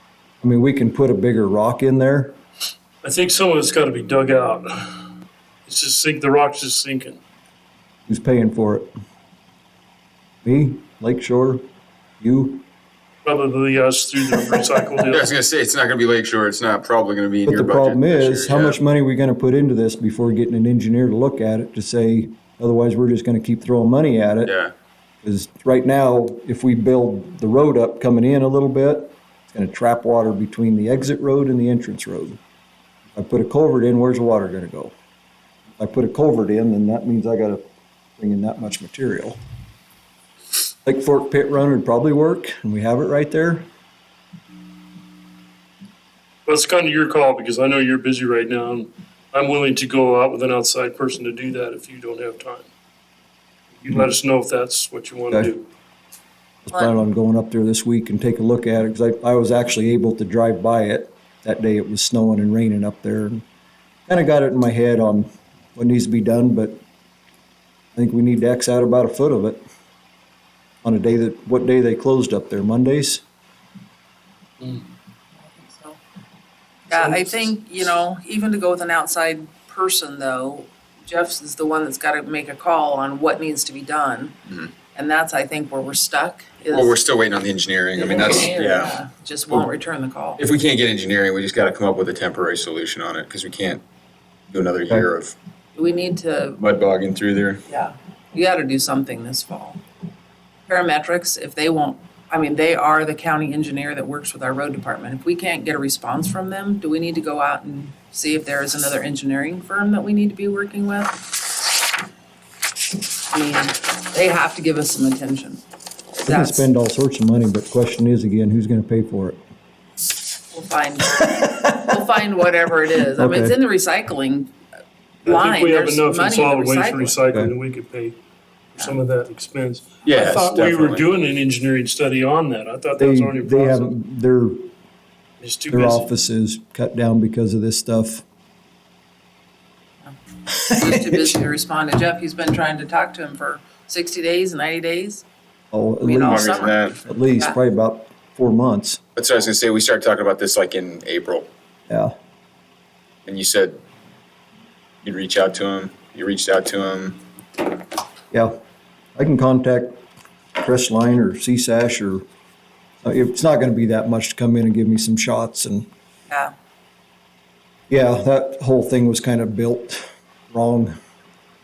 I mean, we can put a bigger rock in there. I think some of it's gotta be dug out. It's just sink, the rock's just sinking. Who's paying for it? Me, Lakeshore, you? Probably us through the recycle Yeah, I deal. was gonna say it's not gonna be Lakeshore. It's not probably gonna be in But your the budget. problem this is, how year, yeah. much money are we gonna put into this before getting an engineer to look at it to say, otherwise we're just gonna keep throwing money at it? Yeah, Because right now, if we build the road up coming in a little bit, it's gonna trap water between the exit road and the entrance road. If I put a culvert in, where's the water gonna go? If I put a culvert in, then that means I gotta bring in that much material. Lake Fork Pit Run would probably work, and we have it right there. That's kind of your call because I know you're busy right now. and I'm willing to go out with an outside person to do that if you don't have time. You let us know if that's what you want to Okay. do. I was planning on going up there this week and take a look at it, because I, I was actually able to drive by it. That day it was snowing and raining up there, and kind of got it in my head on what needs to be done, but I think we need to X out about a foot of it. On a day that, what day they closed up there, Mondays? So, Yeah, I think, you know, even to go with an outside person though, Jeff's is the one that's gotta make a call on what needs to be done. And that's, I think, where we're stuck is. well, Mm-hmm. we're still waiting on the engineering. I mean, that's yeah. Just won't return the call. If we can't get engineering, we just got to come up with a temporary solution on it because we can't do another year of We need to, mud bogging through there. yeah, you gotta do something this fall. Parametrics, if they won't, I mean, they are the county engineer that works with our road department. If we can't get a response from them, do we need to go out and see if there is another engineering firm that we need to be working with? I mean, they have to give us some attention. We can That's, we'll spend all sorts of money, but the question is again, who's gonna pay for it? find, we'll find whatever it is. I mean, it's Okay. in the recycling I line, think we have there's enough in money in solid the waste recycling. recycling that we could pay for some of that expense. Yes, I thought we were definitely. doing an engineering study on that. I thought that They, was already they processed. haven't, their, It's too their busy. office is cut down because of this stuff. He's too busy to respond to Jeff. He's been trying to talk to him for sixty days, ninety days. Oh, at You know, least, Longer than summer. that. at least, Yeah. probably about four months, That's what I was gonna say. We started talking about this like in April, yeah. and you said you'd reach out to him. You reached out to him. Yeah, I can contact Crestline or CSASH or, uh, it's not gonna be that much to come in and give me some shots and, Yeah, yeah, that whole thing was kind of built wrong.